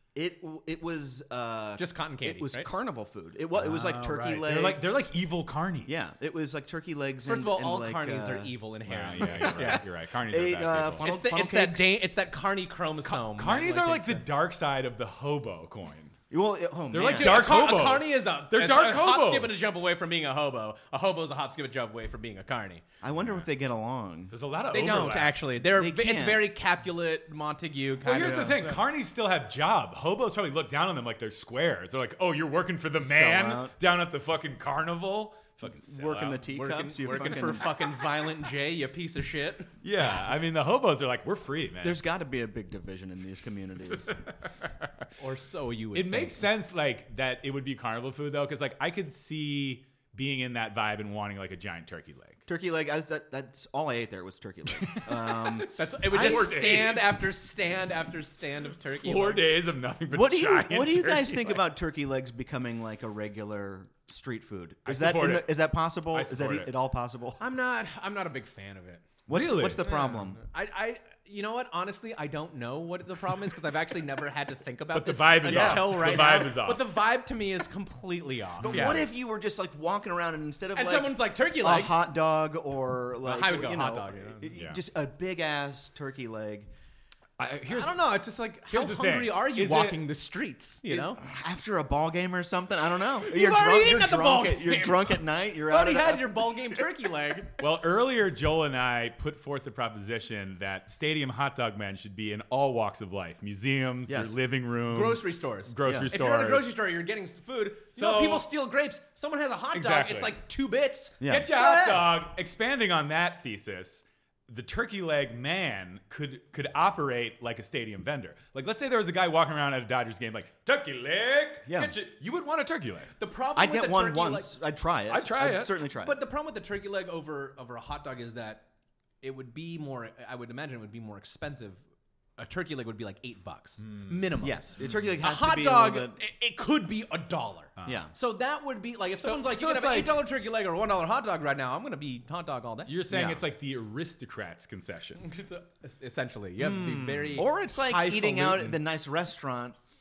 It it was uh, Just cotton candy, It was right? carnival food. It was it was Ah, like turkey right. legs. They're like they're like evil carnies. yeah, it was like turkey legs. First and- of all, and all like, carnies uh, are evil and yeah, hairy. yeah, you're right. You're right. Carnies Hey, are bad uh, people. funnel- It's, the, funnel it's that cakes. da- it's that carny chromosome. Carnies man, are like the it's dark side of the hobo coin. Well, it- oh, They're like man. a- dark a car- hobos. A carny is a They're it's dark a hop, hobos. skip, and a jump away from being a hobo. A hobo is a hop, skip, and jump away from being a carny. I wonder if they get along. There's a lot of They overlap. don't actually. They're They it's can't. very Capulet Montague kind Well, here's of. the thing: carnies still have job. Hobos probably look down on them like they're squares. They're like, "Oh, you're working for the man out. down at the fucking carnival." Fucking sell Working the out. teacups. Working, you working fucking- for fucking Violent J, you piece of shit. Yeah, I mean the hobos are like, "We're free, man." There's got to be a big division in these communities. Or so you would. it think. makes sense like that it would be carnival food though, because like I could see being in that vibe and wanting like a giant turkey leg. turkey leg. I was, that, that's all I ate there was turkey leg. Um, That's it. Would I just ordered stand after stand after stand of turkey. Four legs. days of nothing but what do you giant What do you guys turkey think legs. about turkey legs becoming like a regular street food? Is that support in it. the, is that possible? I Is that support e- it. at all possible? I'm not. I'm not a big fan of it. What's, Really? what's the problem? I, I, you know what? Honestly, I don't know what the problem is because I've actually never had to think about. But the this vibe is until off. The Right vibe now. is off. But the vibe to me is completely off. But Yeah. What if you were just like walking around and instead of and like, someone's like uh-huh. turkey a legs. hot dog or like I would go you hot know, dog, you know? i- i- Yeah. just a big ass turkey leg. I, here's I don't know. It's just like how Here's the thing. hungry are you Is it- walking the streets? You know, After a ball game or something, I don't know. You're, already drunk, eaten you're at the drunk ball at- You're game. drunk at night. You're you already out of the- had your ball game turkey leg. Well, earlier Joel and I put forth the proposition that stadium hot dog men should be in all walks of life: museums, Yes. your living room, Grocery stores. grocery Yeah. stores. If you're at a grocery store, you're getting food. You know, So- people steal grapes. Someone has a hot dog. Exactly. It's like two bits. Yeah. Get your Go hot ahead. dog. Expanding on that thesis, the turkey leg man could could operate like a stadium vendor. Like, let's say there was a guy walking around at a Dodgers game, like turkey leg. Yeah. get your-" you would want a turkey leg. The problem. I'd with get the one turkey once. I'd try it. I'd try it. Certainly try. it. But the problem with the turkey leg over over a hot dog is that it would be more. I would imagine it would be more expensive a turkey leg would be like eight bucks minimum. Hmm. Yes, a turkey leg a has to hot be dog, A it, little bit, Uh-huh. it could be a dollar. yeah. So that would be like if someone's like, so you can it's have an like- eight dollar turkey leg or a one dollar hot dog right now. I'm gonna be hot dog all day. You're saying Yeah. it's like the aristocrats concession. Es- essentially, you have to be very Hmm. Or it's like eating out highfalutin. at the nice restaurant